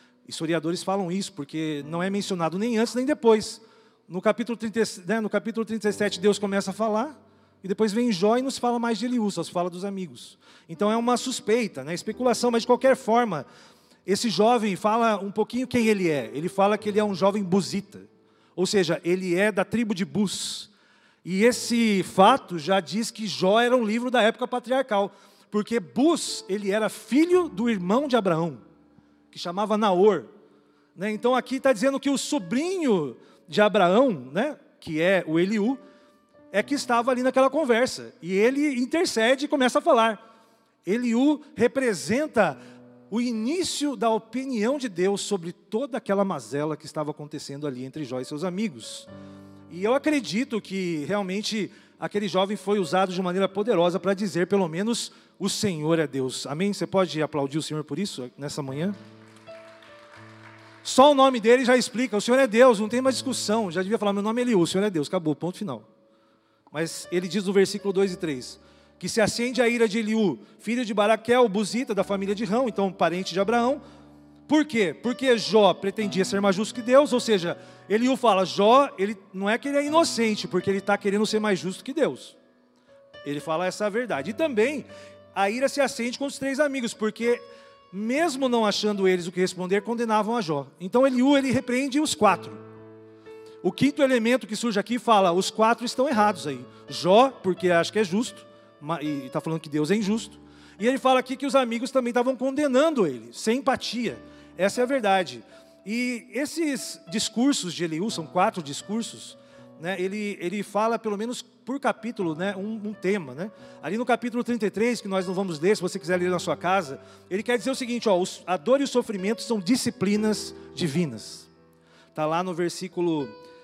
Historiadores falam isso, porque não é mencionado nem antes nem depois. No capítulo, 30, né, no capítulo 37, Deus começa a falar, e depois vem Jó e nos fala mais de Eliú, só fala dos amigos. Então é uma suspeita, né? especulação, mas de qualquer forma, esse jovem fala um pouquinho quem ele é. Ele fala que ele é um jovem buzita, ou seja, ele é da tribo de Bus. E esse fato já diz que Jó era um livro da época patriarcal, porque Bus, ele era filho do irmão de Abraão, que chamava Naor. Né? Então aqui está dizendo que o sobrinho de Abraão, né, que é o Eliú, é que estava ali naquela conversa. E ele intercede e começa a falar. Eliú representa o início da opinião de Deus sobre toda aquela mazela que estava acontecendo ali entre Jó e seus amigos. E eu acredito que realmente aquele jovem foi usado de maneira poderosa para dizer, pelo menos, o Senhor é Deus. Amém? Você pode aplaudir o Senhor por isso nessa manhã? Só o nome dele já explica, o Senhor é Deus, não tem mais discussão. Já devia falar, meu nome é Eliú, o Senhor é Deus, acabou, ponto final. Mas ele diz no versículo 2 e 3 que se acende a ira de Eliú, filho de Baraquel, buzita da família de Rão, então parente de Abraão. Por quê? Porque Jó pretendia ser mais justo que Deus, ou seja, Eliú fala, Jó, ele não é que ele é inocente, porque ele está querendo ser mais justo que Deus. Ele fala essa verdade. E também a ira se acende com os três amigos, porque mesmo não achando eles o que responder, condenavam a Jó. Então Eliú ele repreende os quatro. O quinto elemento que surge aqui fala: os quatro estão errados aí. Jó, porque acha que é justo, e está falando que Deus é injusto. E ele fala aqui que os amigos também estavam condenando ele, sem empatia. Essa é a verdade. E esses discursos de Eliú, são quatro discursos, né, ele, ele fala pelo menos por capítulo né, um, um, tema. Né? Ali no capítulo 33, que nós não vamos ler, se você quiser ler na sua casa, ele quer dizer o seguinte: ó, a dor e o sofrimento são disciplinas divinas. Está lá no versículo